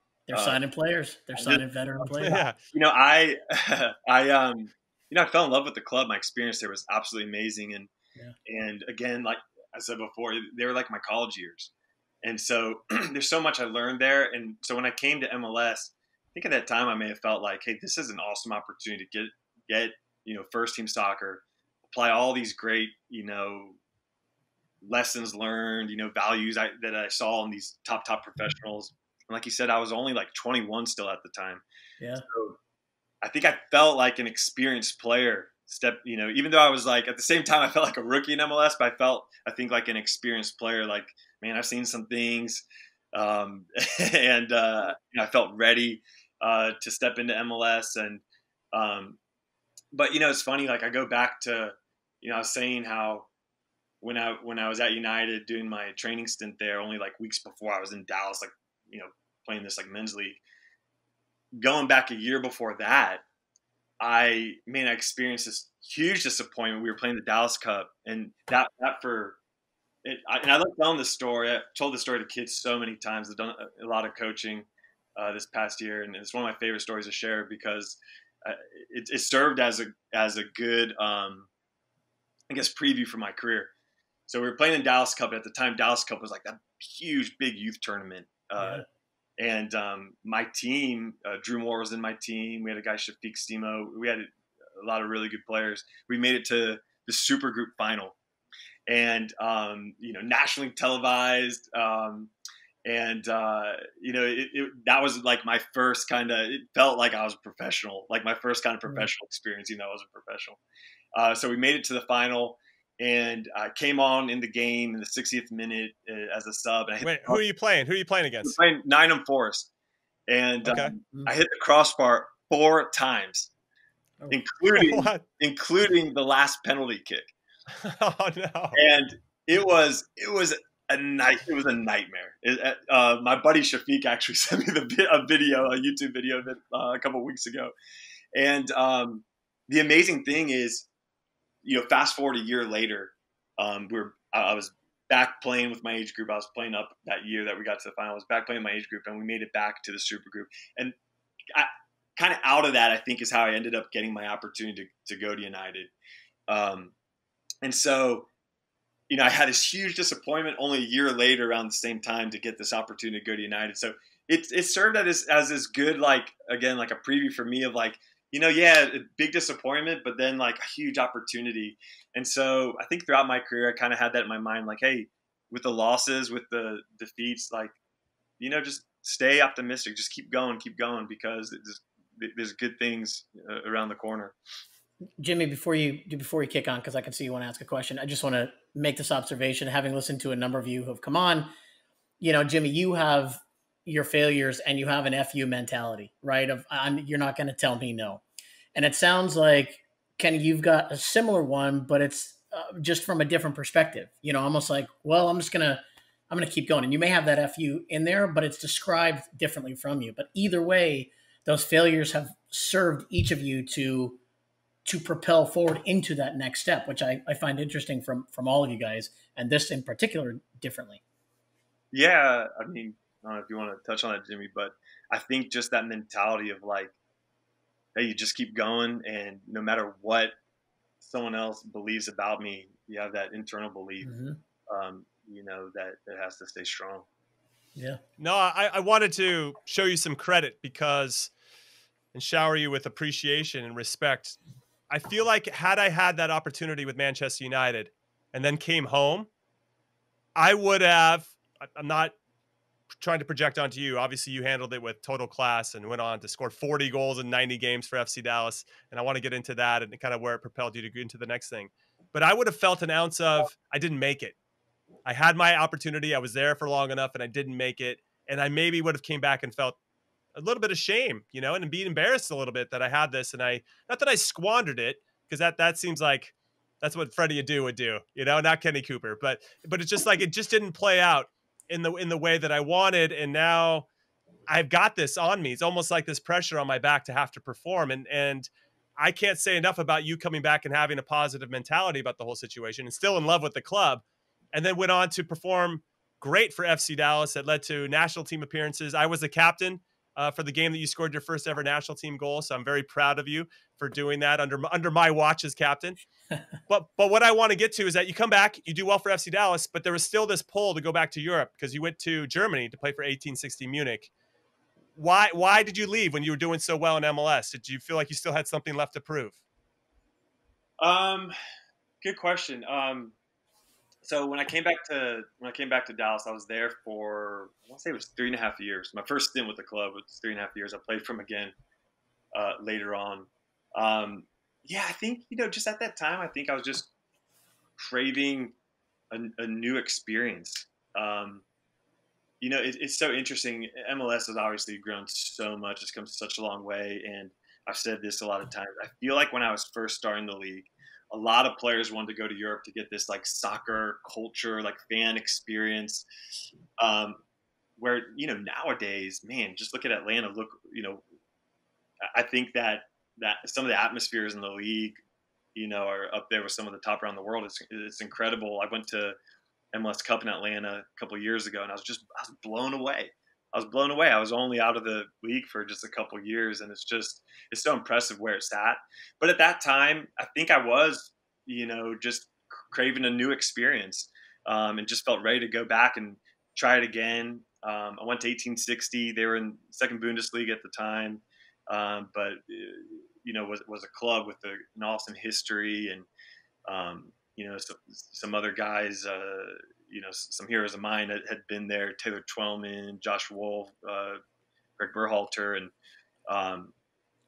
they're uh, signing players. They're signing veteran players. Yeah. You know, I, I, um, you know, I fell in love with the club. My experience there was absolutely amazing, and yeah. and again, like I said before, they were like my college years, and so there's so much I learned there. And so when I came to MLS, I think at that time I may have felt like, hey, this is an awesome opportunity to get get you know first team soccer, apply all these great you know lessons learned, you know, values I, that I saw in these top top professionals. And like you said, I was only like 21 still at the time. Yeah. So I think I felt like an experienced player step, you know, even though I was like at the same time I felt like a rookie in MLS, but I felt I think like an experienced player. Like, man, I've seen some things, um, and uh, you know, I felt ready uh, to step into MLS. And um, but you know, it's funny. Like I go back to you know, I was saying how when I when I was at United doing my training stint there, only like weeks before I was in Dallas, like you know, playing this like men's league. Going back a year before that, I mean, I experienced this huge disappointment. We were playing the Dallas Cup, and that that for it, I, and I love telling this story. I've told this story to kids so many times. I've done a, a lot of coaching uh, this past year, and it's one of my favorite stories to share because uh, it, it, served as a as a good, um, I guess, preview for my career. So we were playing in Dallas Cup. and At the time, Dallas Cup was like that huge, big youth tournament. Uh, yeah. And um, my team, uh, Drew Moor was in my team. We had a guy, Shafiq Stimo. We had a lot of really good players. We made it to the Super Group final, and um, you know, nationally televised. Um, and uh, you know, it, it, that was like my first kind of. It felt like I was a professional, like my first kind of mm-hmm. professional experience. You know, I was a professional. Uh, so we made it to the final and I came on in the game in the 60th minute uh, as a sub. And Wait, who are you playing? Who are you playing against? Playing Nottingham Forest, and okay. um, I hit the crossbar four times, oh. including including the last penalty kick. oh no! And it was it was a night. It was a nightmare. It, uh, uh my buddy Shafiq actually sent me the a video, a YouTube video of it uh, a couple weeks ago, and um, the amazing thing is you know, fast forward a year later, um, we are I was back playing with my age group. I was playing up that year that we got to the final. I was back playing my age group, and we made it back to the super group. And kind of out of that, I think is how I ended up getting my opportunity to, to go to United. Um, and so, you know, I had this huge disappointment only a year later around the same time to get this opportunity to go to United. So it, it served as, as this good, like, again, like a preview for me of like, you know, yeah, big disappointment, but then like a huge opportunity. And so I think throughout my career, I kind of had that in my mind, like, hey, with the losses, with the defeats, like, you know, just stay optimistic, just keep going, keep going, because there's, good things uh, around the corner. Jimmy, before you before you kick on, because I can see you want to ask a question, I just want to make this observation. Having listened to a number of you who have come on, you know, Jimmy, you have your failures and you have an fu mentality, right? Of I'm, you're not going to tell me no. And it sounds like Kenny, you've got a similar one, but it's uh, just from a different perspective. You know, almost like, well, I'm just gonna I'm gonna keep going. And you may have that fu in there, but it's described differently from you. But either way, those failures have served each of you to to propel forward into that next step, which I, I find interesting from from all of you guys, and this in particular differently. Yeah, I mean, I don't know if you want to touch on it, Jimmy, but I think just that mentality of like, hey, you just keep going, and no matter what someone else believes about me, you have that internal belief, mm-hmm. um, you know, that it has to stay strong. Yeah. No, I, I wanted to show you some credit because and shower you with appreciation and respect. I feel like had I had that opportunity with Manchester United and then came home, I would have. I'm not trying to project onto you. Obviously, you handled it with total class and went on to score 40 goals in 90 games for FC Dallas. And I want to get into that and kind of where it propelled you to go into the next thing. But I would have felt an ounce of I didn't make it. I had my opportunity. I was there for long enough, and I didn't make it. And I maybe would have came back and felt a little bit of shame, you know, and being embarrassed a little bit that I had this, and I not that I squandered it because that that seems like that's what Freddie Adu would do, you know, not Kenny Cooper, but but it's just like it just didn't play out in the in the way that I wanted, and now I've got this on me. It's almost like this pressure on my back to have to perform, and and I can't say enough about you coming back and having a positive mentality about the whole situation, and still in love with the club, and then went on to perform great for FC Dallas. That led to national team appearances. I was the captain uh, for the game that you scored your first ever national team goal. So I'm very proud of you for doing that under under my watch as captain. but but what I want to get to is that you come back, you do well for FC Dallas, but there was still this pull to go back to Europe because you went to Germany to play for 1860 Munich. Why why did you leave when you were doing so well in MLS? Did you feel like you still had something left to prove? Um, good question. Um, so when I came back to when I came back to Dallas, I was there for I want to say it was three and a half years. My first stint with the club was three and a half years. I played for him again uh, later on, um, yeah, I think you know, just at that time, I think I was just craving a, a new experience. Um, you know, it, it's so interesting. MLS has obviously grown so much; it's come such a long way, and I've said this a lot of times. I feel like when I was first starting the league, a lot of players wanted to go to Europe to get this like soccer culture, like fan experience. Um, where you know nowadays, man, just look at Atlanta. Look, you know, I think that that some of the atmospheres in the league, you know, are up there with some of the top around the world. It's it's incredible. I went to MLS Cup in Atlanta a couple years ago, and I was just I was blown away. I was blown away. I was only out of the league for just a couple years, and it's just it's so impressive where it's at. But at that time, I think I was, you know, just craving a new experience, um, and just felt ready to go back and try it again. Um, I went to 1860. They were in second Bundesliga at the time, um, but uh, you know was was a club with a, an awesome history and um, you know so, some other guys. Uh, you know, some heroes of mine had, had been there: Taylor Twellman, Josh Wolff, uh, Greg Berhalter, and um,